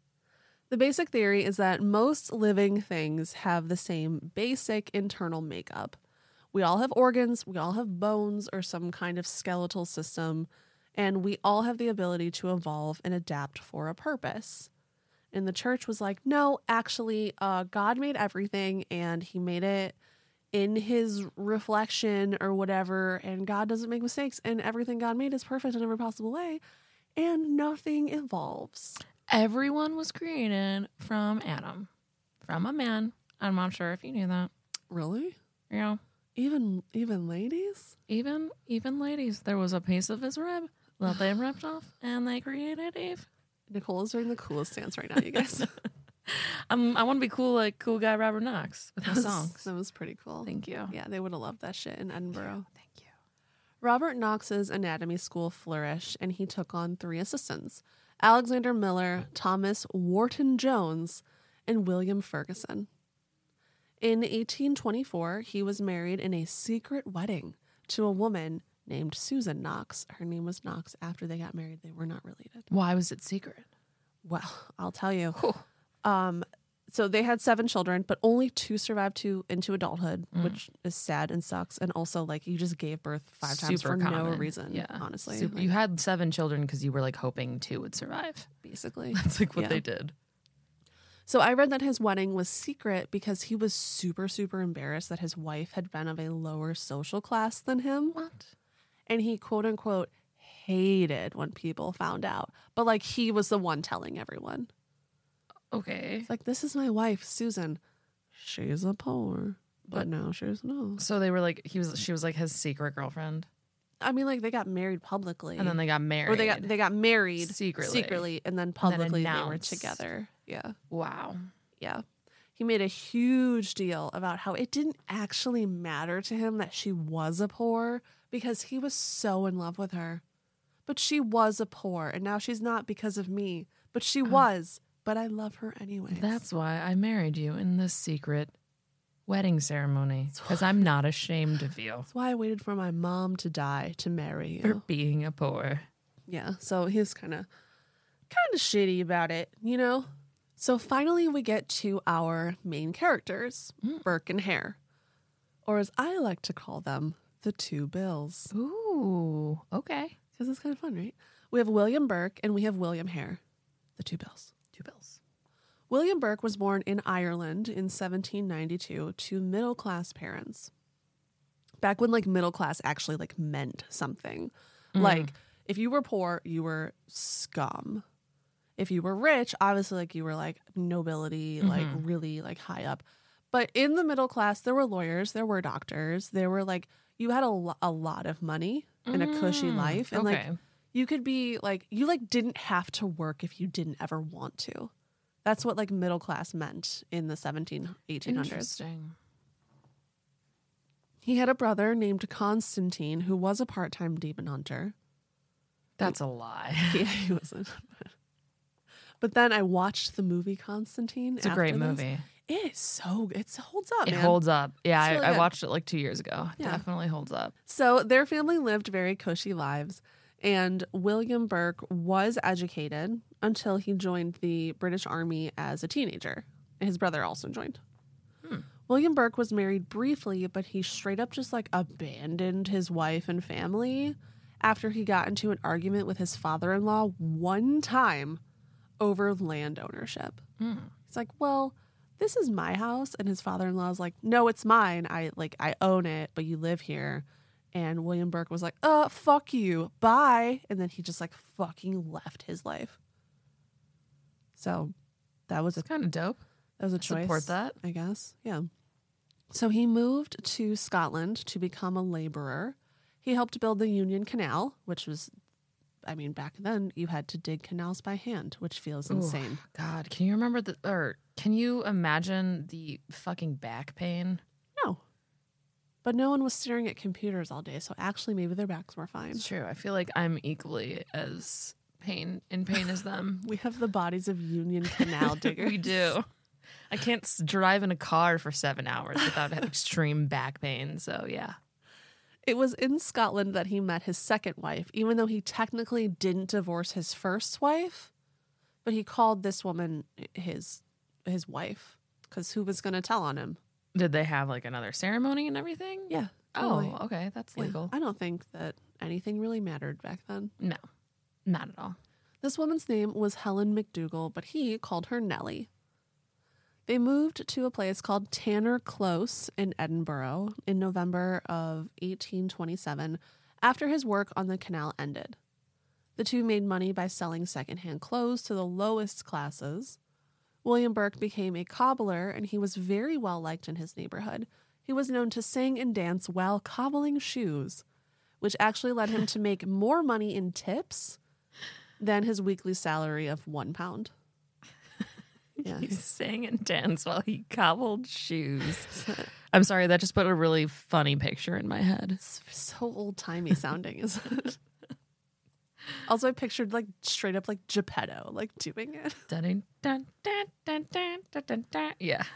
The basic theory is that most living things have the same basic internal makeup. We all have organs, we all have bones or some kind of skeletal system, and we all have the ability to evolve and adapt for a purpose. And the church was like, no, actually, uh, God made everything and he made it in his reflection or whatever, and God doesn't make mistakes, and everything God made is perfect in every possible way, and nothing evolves. Everyone was created from Adam, from a man. I'm not sure if you knew that. Really? You know, Even even ladies? even even ladies, there was a piece of his rib that they ripped off, and they created Eve. Nicole is doing the coolest dance right now, you guys. I'm, Um, I want to be cool like cool guy Robert Knox with my songs. That was pretty cool. Thank you. Yeah, they would have loved that shit in Edinburgh. Thank you. Robert Knox's anatomy school flourished and he took on three assistants Alexander Miller, Thomas Wharton Jones, and William Ferguson. In 1824, he was married in a secret wedding to a woman named Susan Knox. Her name was Knox after they got married. They were not related. Why was it secret? Well, I'll tell you. Whew. Um, so they had seven children, but only two survived to into adulthood, Mm. which is sad and sucks. And also, like, you just gave birth five times for no common. reason. Yeah, honestly, Super- Like, you had seven children because you were like hoping two would survive. basically. That's like what Yeah. they did. So I read that his wedding was secret because he was super, super embarrassed that his wife had been of a lower social class than him, What? and he quote unquote hated when people found out. But like, he was the one telling everyone. Okay. It's like, this is my wife, Susan. She's a poor, but But- now she's no. So they were like he was she was like his secret girlfriend, I mean, like they got married publicly, and then they got married. or they got they got married Secretly. secretly, and then publicly they were announced. together. Yeah, wow. yeah. He made a huge deal about how it didn't actually matter to him that she was a poor because he was so in love with her. But she was a poor, and now she's not because of me. But she was. But I love her anyway. That's why I married you in this secret wedding ceremony because I'm not ashamed of you why I waited for my mom to die to marry you. for being a poor. Yeah, so he was kind of kind of shitty about it, you know. So finally we get to our main characters, Mm. Burke and Hare, or as I like to call them, the two Bills, Ooh, okay. because it's kind of fun, right? We have William Burke and we have William Hare, the two Bills. Two bills. William Burke was born in Ireland in 1792 to middle class parents. Back when like middle class actually like meant something. Mm. Like if you were poor, you were scum. If you were rich, obviously like you were like nobility, like Mm-hmm. really like high up. But in the middle class, there were lawyers, there were doctors, there were like you had a, lo- a lot of money and a cushy Mm, life and like okay. you could be like you like didn't have to work if you didn't ever want to that's what like middle class meant in the 17 1800s Interesting. he had a brother named constantine who was a part-time demon hunter That's a lie. yeah he wasn't but then i watched the movie constantine It's a great after this. movie. it is so it holds up It man. holds up. Yeah, It's I, really I good. watched it like two years ago. It Yeah. Definitely holds up. So their family lived very cushy lives, and William Burke was educated until he joined the British Army as a teenager. And his brother also joined. William Burke was married briefly, but he straight up just like abandoned his wife and family after he got into an argument with his father in law one time over land ownership. He's like, Well, this is my house. And his father in law is like, No, it's mine. I like I own it, but you live here. And William Burke was like, Uh, fuck you. Bye. And then he just like fucking left his life. So that was a It's kind of dope. that was a I choice. support that. I guess. Yeah. So he moved to Scotland to become a laborer. He helped build the Union Canal, which was, I mean, back then you had to dig canals by hand, which feels Ooh, insane. God, can you remember the or can you imagine the fucking back pain? No. But no one was staring at computers all day, so actually maybe their backs were fine. It's true. I feel like I'm equally as pain in pain as them. We have the bodies of Union Canal diggers. we do. I can't s- drive in a car for seven hours without having extreme back pain. So yeah, It was in Scotland that he met his second wife, even though he technically didn't divorce his first wife, but he called this woman his his wife because who was going to tell on him? did they have like another ceremony and everything? Yeah. totally. Oh, okay, that's Yeah. legal. I don't think that anything really mattered back then. No, not at all. This woman's name was Helen McDougall, but he called her Nellie. They moved to a place called Tanner Close in Edinburgh in November of 1827 after his work on the canal ended. The two made money by selling secondhand clothes to the lowest classes. William Burke became a cobbler and he was very well liked in his neighborhood. He was known to sing and dance while cobbling shoes, which actually led him to make more money in tips than his weekly salary of one pound. Yeah. He sang and danced while he cobbled shoes. I'm sorry, that just put a really funny picture in my head. so old timey sounding, isn't it? also, I pictured like straight up like Geppetto like doing it. Dun, dun, dun, dun, dun, dun, dun, dun. Yeah.